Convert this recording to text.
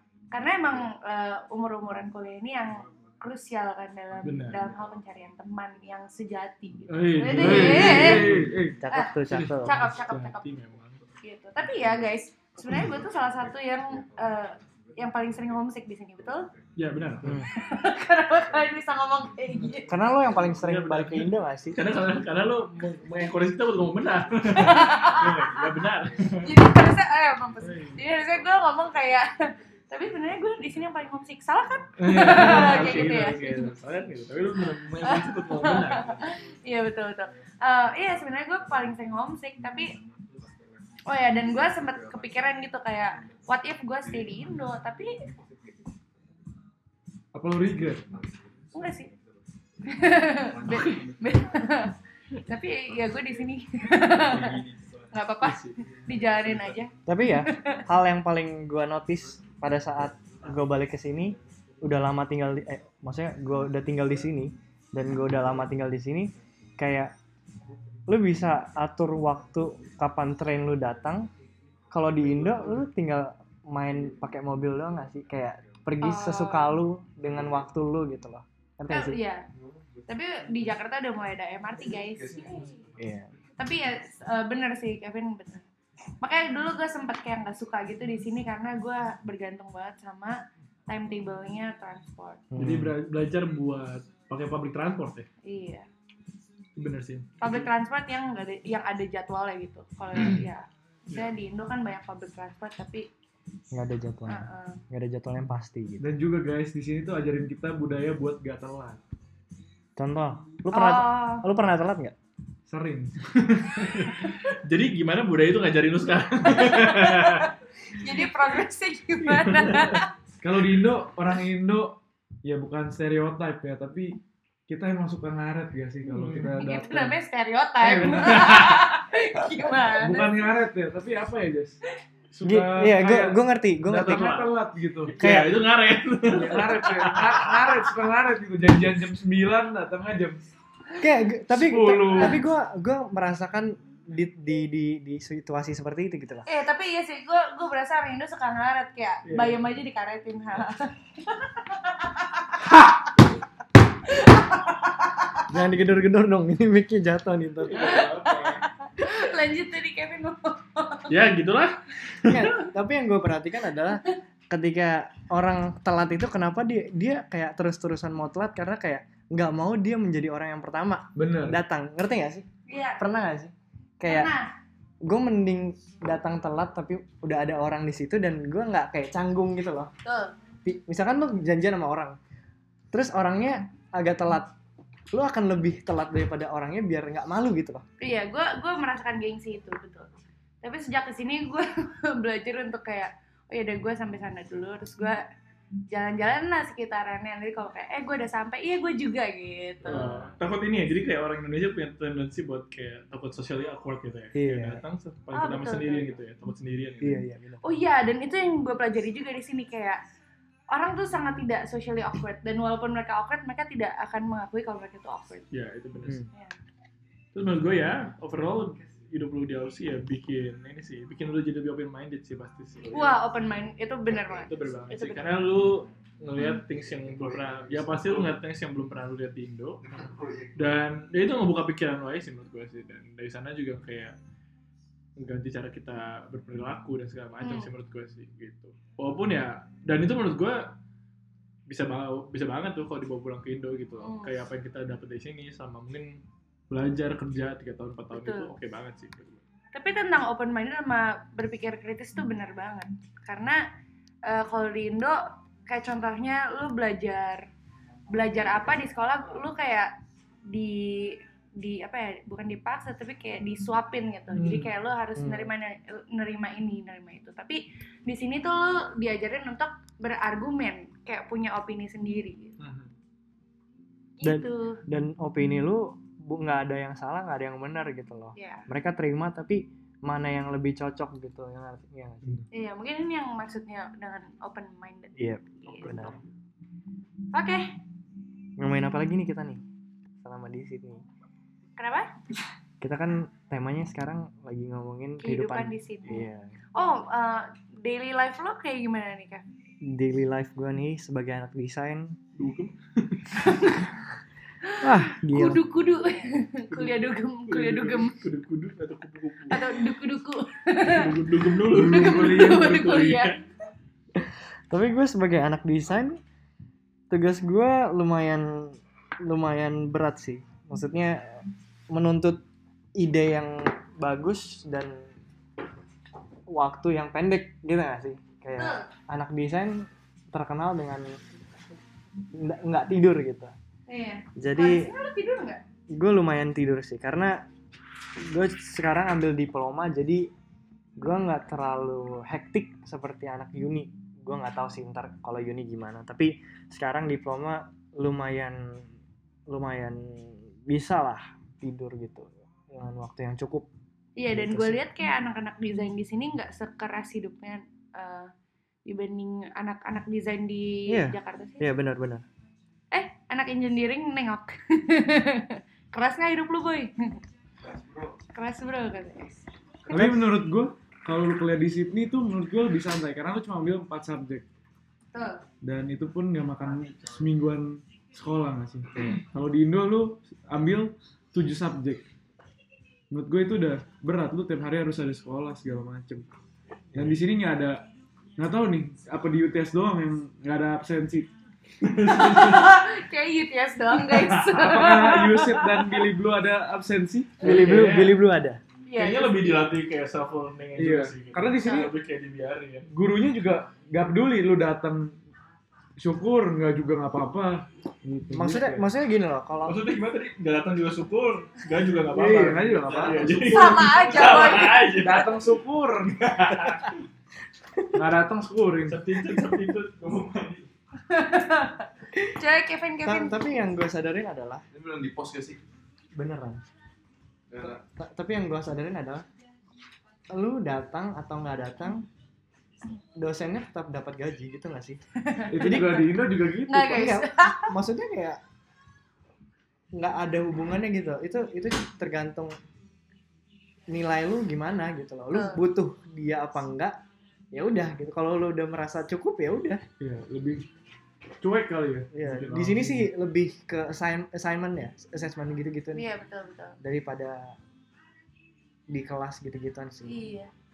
Karena emang eh, umur-umuran kuliah ini yang krusial kan dalam Benar. dalam hal pencarian teman yang sejati gitu. Hei, Jadi- hei, hei, hei, hei. cakep tuh cakep Cakep, Iya. cakep, cakep. Hati memang. gitu. Tapi ya guys, sebenarnya gue tuh salah satu yang eh, yang paling sering homesick di sini betul. Iya benar. Hmm. Kenapa kalian bisa ngomong kayak gitu? karena lo yang paling sering Iya, benar. balik ke Indo gak sih Karena karena, karena lo meng- mengencourage kita buat ngomong benar. Enggak benar. Jadi harusnya eh mampus. Jadi harusnya gue ngomong kayak tapi sebenarnya gue di sini yang paling homesick. Salah kan? iya, Kayak gitu ya. Soalnya gitu. Tapi lo mengencourage buat ngomong benar. Iya betul betul. Eh, iya sebenarnya gue paling sering homesick tapi oh ya dan gue sempet kepikiran gitu kayak what if gue stay di Indo tapi Apa lu regret? enggak sih. Be- be- tapi ya gue di sini nggak apa-apa dijalanin aja tapi ya hal yang paling gua notice pada saat gua balik ke sini udah lama tinggal di eh maksudnya gua udah tinggal di sini dan gua udah lama tinggal di sini kayak lu bisa atur waktu kapan train lu datang kalau di Indo lu tinggal main pakai mobil doang gak sih kayak pergi Oh. sesuka lu dengan waktu lu gitu loh ngerti Eh, gak sih iya tapi di Jakarta udah mulai ada MRT guys iya tapi ya s- eh, bener sih Kevin bener makanya dulu gue sempet kayak nggak suka gitu di sini karena gue bergantung banget sama timetable-nya transport Jadi Hmm, bela- belajar buat pakai public transport ya. iya Bener sih. public transport yang nggak ada yang ada jadwalnya gitu kalau ya saya di Indo kan banyak public transport tapi nggak ada jadwal eh, eh, nggak ada jadwal yang pasti gitu Dan juga guys di sini tuh ajarin kita budaya buat gak telat. contoh lu pernah oh, lu pernah telat nggak Sering. Jadi gimana budaya itu ngajarin lu sekarang? jadi progresnya gimana Kalau di Indo, orang Indo ya bukan stereotip ya, tapi kita emang suka ngaret ya sih kalau Hmm. kita Iya, itu datang. namanya Eh, stereotype bener. gimana bukan ngaret ya, tapi apa ya guys? Suka Gi- iya gue kayak gue ngerti gue ngerti datangnya telat gitu. Kayak- Ya, itu ngaret. Ya, ngaret ya, Nga- ngaret, suka ngaret gitu. Janjian jam 9, datangnya jam kayak gu- tapi Sepuluh. tapi gue gue merasakan di, di di di situasi seperti itu gitu lah Eh tapi iya sih, gue gue berasa orang Indo suka ngaret kayak Iya. bayam aja dikaretin ha. jangan digedor-gedor dong ini mic-nya jatuh nih ntar Lanjut tadi Kevin ngomong. ya gitulah. Nggak, tapi yang gue perhatikan adalah ketika orang telat itu kenapa dia dia kayak terus-terusan mau telat karena kayak nggak mau dia menjadi orang yang pertama bener. datang ngerti gak sih Iya. pernah gak sih kayak Nah, gue mending datang telat tapi udah ada orang di situ dan gue nggak kayak canggung gitu loh tuh. Pi- misalkan lu janjian sama orang terus orangnya agak telat lu akan lebih telat daripada orangnya biar nggak malu gitu loh Iya, gue gue merasakan gengsi itu betul. Tapi sejak kesini gue belajar untuk kayak oh ya udah gue sampai sana dulu terus gue jalan-jalan lah sekitarannya nanti kalau kayak eh gue udah sampai iya gue juga gitu Oh. Eh, takut ini ya. Jadi kayak orang Indonesia punya tendensi buat kayak takut socially awkward gitu ya. Iya. Kayak datang se- paling Ah, pertama betul, sendirian betul. gitu ya. Takut sendirian gitu. iya iya benar oh iya dan itu yang gue pelajari juga di sini kayak orang tuh sangat tidak socially awkward dan walaupun mereka awkward mereka tidak akan mengakui kalau mereka itu awkward Ya, itu benar sih. Iya. Hmm. Terus menurut gue ya, overall hidup lu di Aussie ya bikin ini sih, bikin lu jadi lebih open minded sih pasti sih. Wah, open mind itu bener banget. itu berbeda banget Itu sih. bener. Karena lu ngelihat things yang belum pernah, ya pasti lu ngeliat things yang belum pernah lu lihat di Indo. Dan ya itu ngebuka pikiran lu aja sih menurut gue sih. Dan dari sana juga kayak mengganti cara kita berperilaku dan segala macam Hmm. sih menurut gue sih gitu. Walaupun ya, dan itu menurut gue bisa ba- bisa banget tuh kalau dibawa pulang ke Indo gitu loh. Hmm. Kayak apa yang kita dapat dari sini sama mungkin belajar kerja tiga tahun empat tahun Betul. itu oke banget sih. menurut gue. Tapi tentang open minded sama berpikir kritis tuh bener banget. Karena eh, kalau di Indo kayak contohnya lu belajar belajar apa di sekolah lu kayak di di apa ya bukan dipaksa tapi kayak disuapin gitu Hmm. jadi kayak lu harus Hmm. nerima nerima ini nerima itu tapi di sini tuh lu diajarin untuk berargumen kayak punya opini sendiri gitu Dan- Gitu. dan opini lu bu nggak ada yang salah nggak ada yang benar gitu loh ya mereka terima tapi mana yang lebih cocok gitu yang yang iya mungkin ini yang maksudnya dengan open minded Iya, Gitu. benar oke ngomongin apa lagi nih kita nih selama di sini kenapa kita kan temanya sekarang lagi ngomongin kehidupan kehidupan, di sini iya oh eh, daily life lo kayak gimana nih kak daily life gua nih sebagai anak desain Dugem. wah gila kudu kudu kuliah dugem kuliah dugem Kudu-kudu atau kupu-kupu. atau duku duku Dugem- Dugem dulu. Dugem Kuliah, dulu, baru kuliah. tapi gue sebagai anak desain tugas gue lumayan lumayan berat sih maksudnya menuntut ide yang bagus dan waktu yang pendek gitu gak sih kayak anak desain terkenal dengan nggak nggak tidur gitu iya jadi Harusnya lo tidur nggak gue lumayan tidur sih karena gue sekarang ambil diploma jadi gue nggak terlalu hektik seperti anak uni gue nggak tahu sih ntar kalau uni gimana tapi sekarang diploma lumayan lumayan bisa lah tidur gitu dengan waktu yang cukup iya dan Gitu gue sih. lihat kayak anak-anak desain di sini nggak sekeras hidupnya eh, dibanding anak-anak desain di Iya. Jakarta sih ya benar-benar eh anak engineering nengok keras nggak hidup lu boy keras bro katanya Tapi menurut gue kalau lu kuliah di Sydney itu menurut gue lebih santai karena lu cuma ambil 4 subjek tuh dan itu pun gak makan semingguan sekolah gak sih? kalau di Indo lu ambil 7 subjek. Menurut gue itu udah berat lu tiap hari harus ada sekolah segala macem. Dan di sini nggak ada nggak tahu nih apa di UTS doang yang nggak ada absensi. kayak UTS doang guys Iya. Apakah Yusit dan Billy Blue ada absensi? Billy Blue Iya. Billy Blue ada Iya, Kayaknya lebih dilatih kayak self learning Iya. aja sih. gitu. Karena di sini- lebih kayak dibiarin. gurunya juga nggak peduli lu datang syukur nggak juga nggak apa-apa gitu. maksudnya Gitu. maksudnya gini loh kalau Maksudnya gimana tadi? Gak datang juga syukur, gak juga gak Iya, apa-apa. nggak juga nggak apa-apa. Iya, jadi- sama aja boy Sama aja. datang syukur nggak datang syukurin Septintut, septintut. Ngomong lagi. coy Kevin Kevin ta- tapi yang gue sadarin adalah Ini belum di post gak sih? beneran Enggak. Ta- tapi yang gue sadarin adalah lu datang atau nggak datang dosennya tetap dapat gaji gitu nggak sih itu juga di Indo juga gitu nggak Iya. Nah, guys maksudnya kayak nggak ada hubungannya gitu itu itu tergantung nilai lu gimana gitu loh lu Hmm. butuh dia apa enggak ya udah gitu kalau lu udah merasa cukup ya udah Iya, lebih cuek kali ya ya Mungkin di sini orang. sih lebih ke assign- assignment ya assessment gitu-gitu iya betul betul daripada di kelas gitu-gituan sih iya